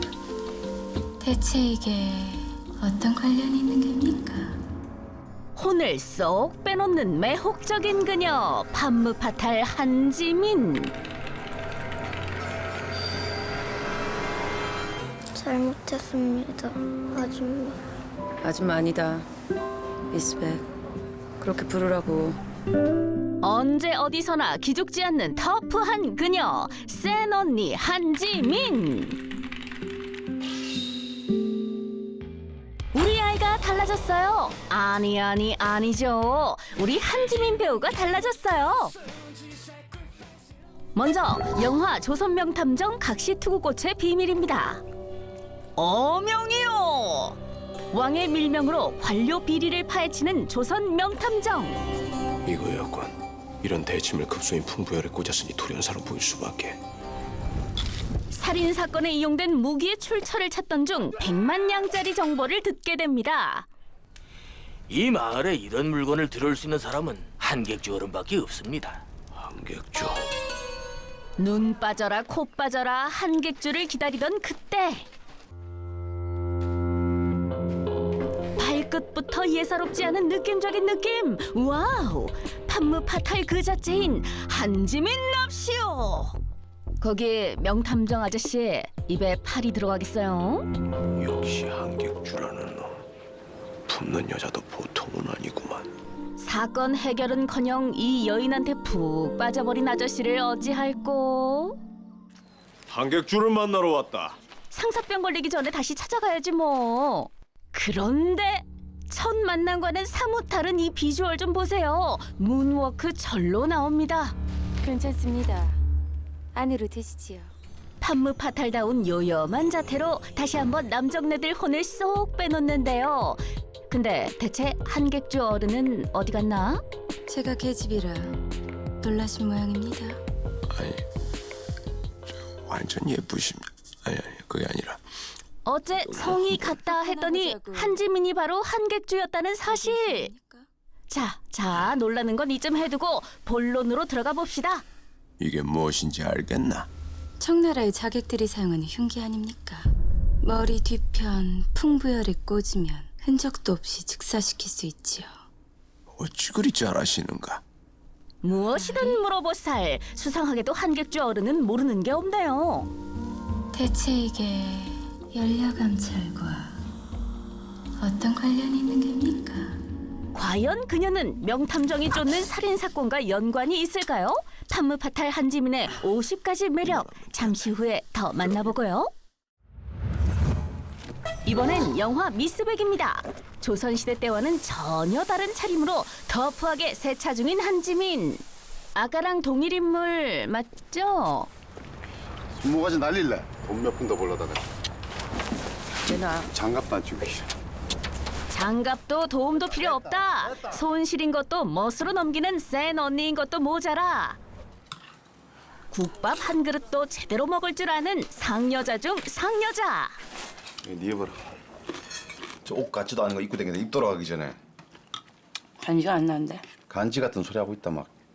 대체 이게 어떤 관련이 있는 겁니까? 혼을 쏙 빼놓는 매혹적인 그녀 판무파탈 한지민 잘못했습니다, 아줌마. 아줌마 아니다. 이스백. 그렇게 부르라고. 언제 어디서나 기죽지 않는 터프한 그녀 센 언니 한지민. 우리 아이가 달라졌어요. 아니 아니 아니죠. 우리 한지민 배우가 달라졌어요. 먼저 영화 조선명탐정 각시투구꽃의 비밀입니다. 어명이요! 왕의 밀명으로 관료 비리를 파헤치는 조선 명탐정 이거였군. 이런 대치물 급소인 풍부열에 꽂았으니 돌연사로 보일 수밖에. 살인 사건에 이용된 무기의 출처를 찾던 중 100만 양짜리 정보를 듣게 됩니다. 이 마을에 이런 물건을 들을 수 있는 사람은 한객주 어른밖에 없습니다. 한객주. 눈 빠져라 코 빠져라 한객주를 기다리던 그때 끝부터 예사롭지 않은 느낌적인 느낌 와우 판무 파탈 그 자체인 한지민 납시오 거기 명탐정 아저씨 입에 팔이 들어가겠어요? 역시 한객주라는 놈. 품는 여자도 보통은 아니구만. 사건 해결은커녕 이 여인한테 푹 빠져버린 아저씨를 어찌할꼬 한객주를 만나러 왔다. 상사병 걸리기 전에 다시 찾아가야지 뭐. 그런데 첫 만남과는 사뭇 다른 이 비주얼 좀 보세요. 문워크 절로 나옵니다. 괜찮습니다. 안으로 드시지요. 판무 파탈다운 요염한 자태로 다시 한번 남정네들 혼을 쏙 빼놓는데요. 근데 대체 한객주 어른은 어디 갔나? 제가 계집이라 놀라신 모양입니다. 아니, 저 완전 예쁘십니다. 아니, 아니, 그게 아니라 어째 성이 같다 했더니 한지민이 바로 한객주였다는 사실. 자, 자, 놀라는 건 이쯤 해두고 본론으로 들어가 봅시다. 이게 무엇인지 알겠나? 청나라의 자객들이 사용하는 흉기 아닙니까? 머리 뒤편 풍부열에 꽂으면 흔적도 없이 즉사시킬 수 있지요. 어찌 그리 잘하시는가? 무엇이든 물어보살. 수상하게도 한객주 어른은 모르는 게 없네요. 대체 이게 연려감찰과 어떤 관련이 있는 겁니까? 과연 그녀는 명탐정이 쫓는 살인 사건과 연관이 있을까요? 판무파탈 한지민의 50가지 매력 잠시 후에 더 만나보고요. 이번엔 영화 미스백입니다. 조선시대 때와는 전혀 다른 차림으로 터프하게 세차 중인 한지민. 아까랑 동일 인물 맞죠? 손모가지 날릴래? 돈 몇 푼 더 벌러다 대 내놔. 치고 씨. 장갑도 도움도 필요 없다. 손실인 것도 멋으로 넘기는 센 언니인 것도 모자라. 국밥 한 그릇도 제대로 먹을 줄 아는 상여자 중 상여자. 네 해봐라 저 옷 같지도 않은 거 입고 다니는데 입 돌아가기 전에 간지가 안 나는데. 간지 같은 소리 하고 있다 막